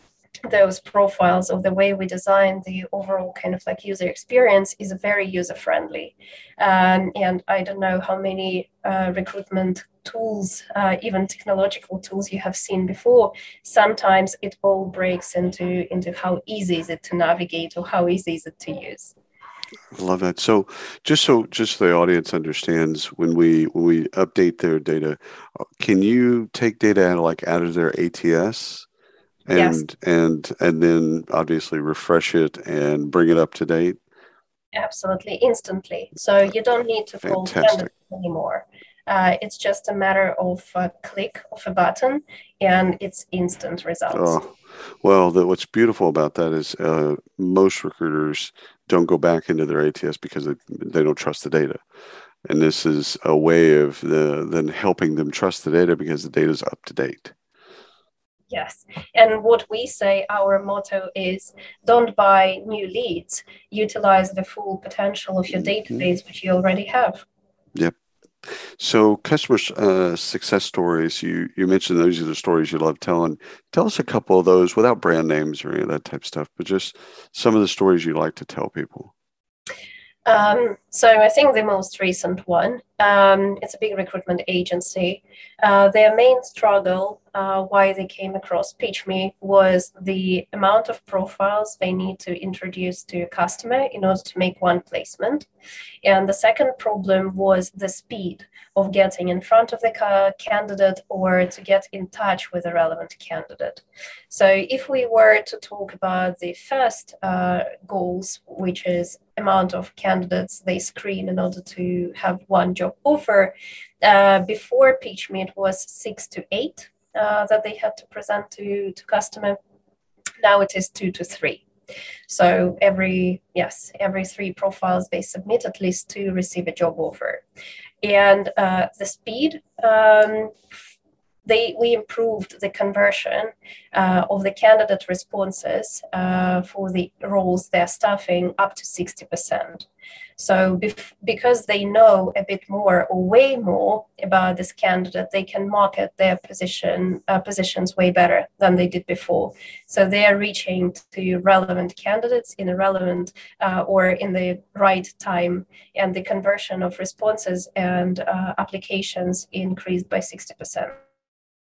those profiles of the way we design the overall kind of like user experience is very user friendly um, and i don't know how many uh, recruitment tools uh, even technological tools you have seen before. Sometimes it all breaks into into how easy is it to navigate or how easy is it to use. I love that. So, just so just so the audience understands, when we when we update their data, uh, can you take data out of like out of their ATS and yes. and and then obviously refresh it and bring it up to date Absolutely, instantly. So you don't need to call candidates anymore. Uh, it's just a matter of a click of a button and it's instant results. Oh, well, the, what's beautiful about that is uh, most recruiters don't go back into their ATS because they, they don't trust the data. And this is a way of the, then helping them trust the data because the data is up to date. Yes. And what we say, our motto is don't buy new leads, utilize the full potential of your mm-hmm. database, which you already have. Yep. So, customer uh, success stories, you, you mentioned those are the stories you love telling. Tell us a couple of those without brand names or any of that type of stuff, but just some of the stories you like to tell people. Um, so I think the most recent one, um, it's a big recruitment agency. Uh, their main struggle, uh, why they came across PitchMe, was the amount of profiles they need to introduce to a customer in order to make one placement. And the second problem was the speed of getting in front of the ca- candidate or to get in touch with a relevant candidate. So if we were to talk about the first uh, goals, which is amount of candidates they screen in order to have one job offer. Uh, before it was six to eight uh, that they had to present to, to customer. Now it is two to three. So every yes, every three profiles they submit at least to receive a job offer, and uh, the speed um, they, we improved the conversion uh, of the candidate responses uh, for the roles they're staffing up to 60%. So, bef- because they know a bit more or way more about this candidate, they can market their position uh, positions way better than they did before. So, they are reaching to relevant candidates in a relevant uh, or in the right time, and the conversion of responses and uh, applications increased by 60%.